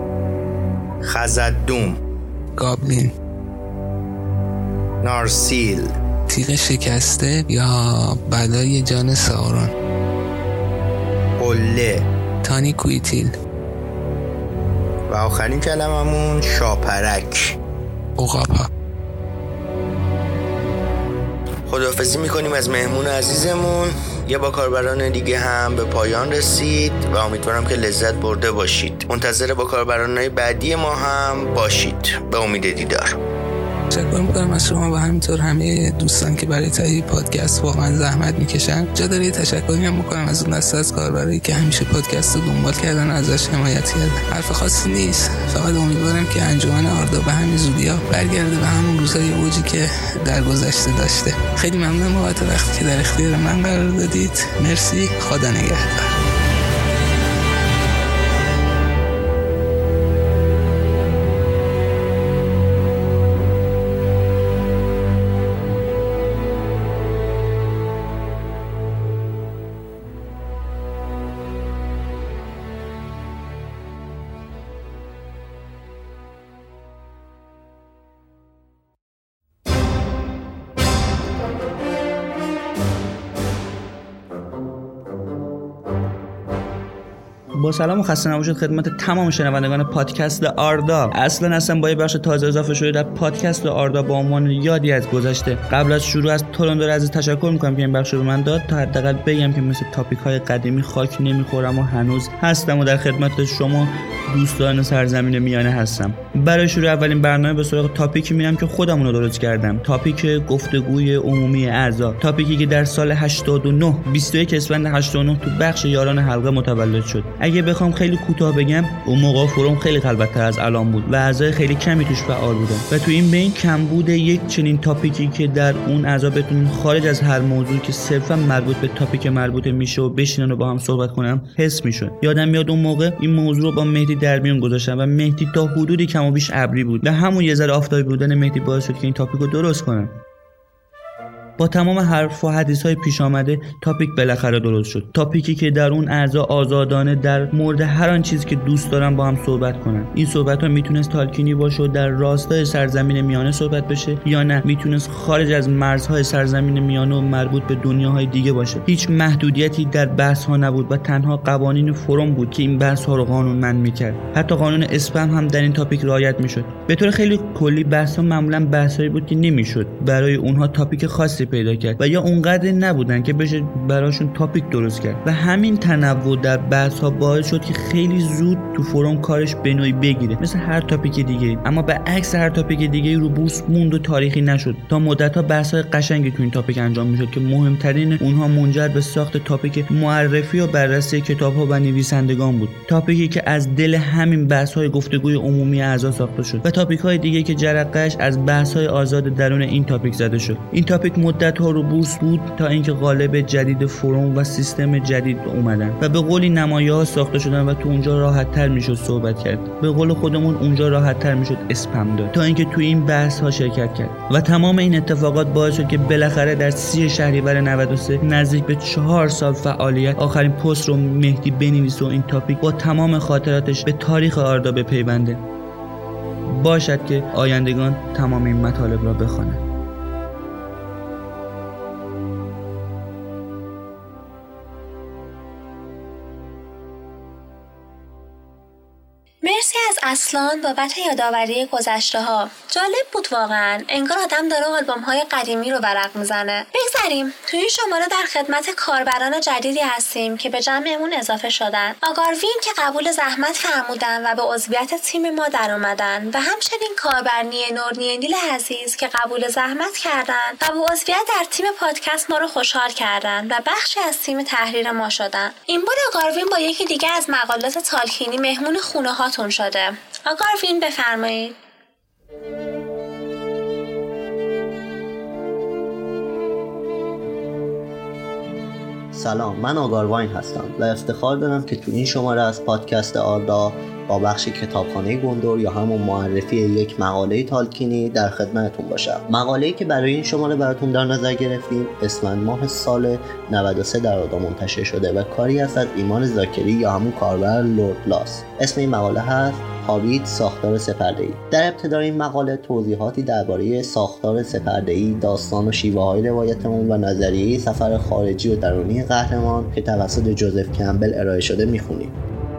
خزدوم. گابلین. نارسیل. تیغ شکسته یا بلای جان سارون. قله. تانی کویتیل. و آخرین کلممون شاپرک. اقاپا. خداحافظی می‌کنیم از مهمون عزیزمون. یه با کاربران دیگه هم به پایان رسید و امیدوارم که لذت برده باشید. منتظر با کاربران بعدی ما هم باشید. به امید دیدار. تشکر می‌کنم از شما و همینطور همه دوستان که برای تهیه پادکست واقعا زحمت می‌کشن. جا داره تشکری هم می‌کنم از اون دسته از کاربرایی که همیشه پادکست رو دنبال کردن و ازش حمایت کردن. حرف خاصی نیست. فقط امیدوارم که انجمن آردا به همین زودی ها برگرده به همون روزهای اوجی که در گذشته داشته. خیلی ممنونم بابت وقتی که در اختیار من قرار دادید. مرسی. خدا نگهدار. با سلام و خسته نباشید خدمت تمام شنوندگان پادکست آردا. اصلا اصلا با یه بخش تازه اضافه شده در پادکست آردا با عنوان یادی از گذشته. قبل از شروع از تورندو عزیز تشکر می‌کنم که این بخش رو من داد تا حداقل بگم که مثل تاپیک های قدیمی خاک نمی‌خورم و هنوز هستم و در خدمت شما دوستان سرزمین میانه هستم. برای شروع اولین برنامه به سراغ تاپیکی میرم که خودمون رو درست کردم. تاپیک گفتگوی عمومی اعضا. تاپیکی که در سال 89 21 اسفند 89 تو بخش یاران حلقه متولد شد. اگه بخوام خیلی کوتاه بگم اون موقع فروم خیلی خلوتتر از الان بود و اعضای خیلی کمی توش فعال بودن. و تو این بین کم بوده یک چنین تاپیکی که در اون اعضا بتونن خارج از هر موضوع که صرفا مربوط به تاپیک مربوط میشه و بشینن و با هم صحبت کنم حس می‌شد. یادم میاد اون موقع این موضوع رو با مهدی در میون گذاشتم و مهدی تا حدودی و بیش ابری بود. و همون یه ذره آفتابی بودن مهدی باعث شد که این تاپیک درست کنم با تمام حرف و حدیث های پیش آمده تاپیک بالاخره درست شد. تاپیکی که در اون اعضا آزادانه در مورد هر آن چیزی که دوست دارن با هم صحبت کنن. این صحبت ها می‌تونست تالکینی باشه و در راستای سرزمین میانه صحبت بشه یا نه می‌تونست خارج از مرزهای سرزمین میانه و مربوط به دنیاهای دیگه باشه. هیچ محدودیتی در بحث ها نبود و تنها قوانین فروم بود که این بحث ها رو قانونمند می‌کرد. حتی قانون اسپم هم در این تاپیک رعایت می‌شد. به طور خیلی کلی بحث ها معمولا بحثایی بود که نمی‌شد. برای اونها تاپیک خاصی پیدا کرد و یا اونقدر نبودن که بشه براشون تاپیک درست کرد. و همین تنوع در بحث ها باعث شد که خیلی زود تو فروم کارش به نوعی بگیره. مثل هر تاپیک دیگه. اما به عکس هر تاپیک دیگه رو بورس موند و تاریخی نشد. تا مدت ها بحث های قشنگی تو این تاپیک انجام می‌شد که مهمترین اونها منجر به ساخت تاپیک معرفی و بررسی کتاب ها و نویسندگان بود. تاپیکی که از دل همین بحث های گفتگوی عمومی اعضا ساخته شد. و تاپیک های دیگه که جرقش از بحث های آزاد درون این تاپیک زده شد. این تاپیک مدت ها رو بورس بود تا اینکه قالب جدید فروم و سیستم جدید اومدن و به قولی نمایه ها ساخته شدن و تو اونجا راحت تر می‌شد صحبت کرد. به قول خودمون اونجا راحت تر می‌شد اسپم داد. تا اینکه تو این بحث ها شرکت کرد. و تمام این اتفاقات باعث شد که بالاخره در سی شهریور 93 نزدیک به چهار سال فعالیت آخرین پست رو مهدی بنویسه و این تاپیک با تمام خاطراتش به تاریخ آردا بپیونده. باشد که آیندگان تمام این مطالب را بخوانند. اصلان بابت یادآوری گذشته ها جالب بود واقعا. انگار آدم داره آلبوم های قدیمی رو ورق می‌زنه. بگذریم. توی این شماره در خدمت کاربران جدیدی هستیم که به جمعمون اضافه شدن. آگاروین که قبول زحمت فرمودن و به عضویت تیم ما در اومدن و همچنین کاربرنی نور عزیز که قبول زحمت کردن و به عضویت در تیم پادکست ما رو خوشحال کردن و بخشی از تیم تحریر ما شدن. این بار آگاروین با یکی دیگه از مقالات تالکینی مهمون خونه هاتون شده. آگاروین بفرمایید. سلام من آگارواین هستم و افتخار دارم که تو این شماره از پادکست آردا با بخش کتابخانه گندور یا همون معرفی یک مقاله تالکینی در خدمتتون باشم. مقاله‌ای که برای این شماره براتون در نظر گرفتیم اسفند ماه سال 93 در آردا منتشر شده و کاری است از ایمان زاکری یا همون کاربر لورد لاس. اسم این مقاله هست هابیت ساختار سپرده‌ای. در ابتدای این مقاله توضیحاتی درباره ساختار سپرده‌ای داستان و شیوه های روایتمون و نظریه سفر خارجی و درونی قهرمان که توسط جوزف کمبل ارائه شده می‌خونیم.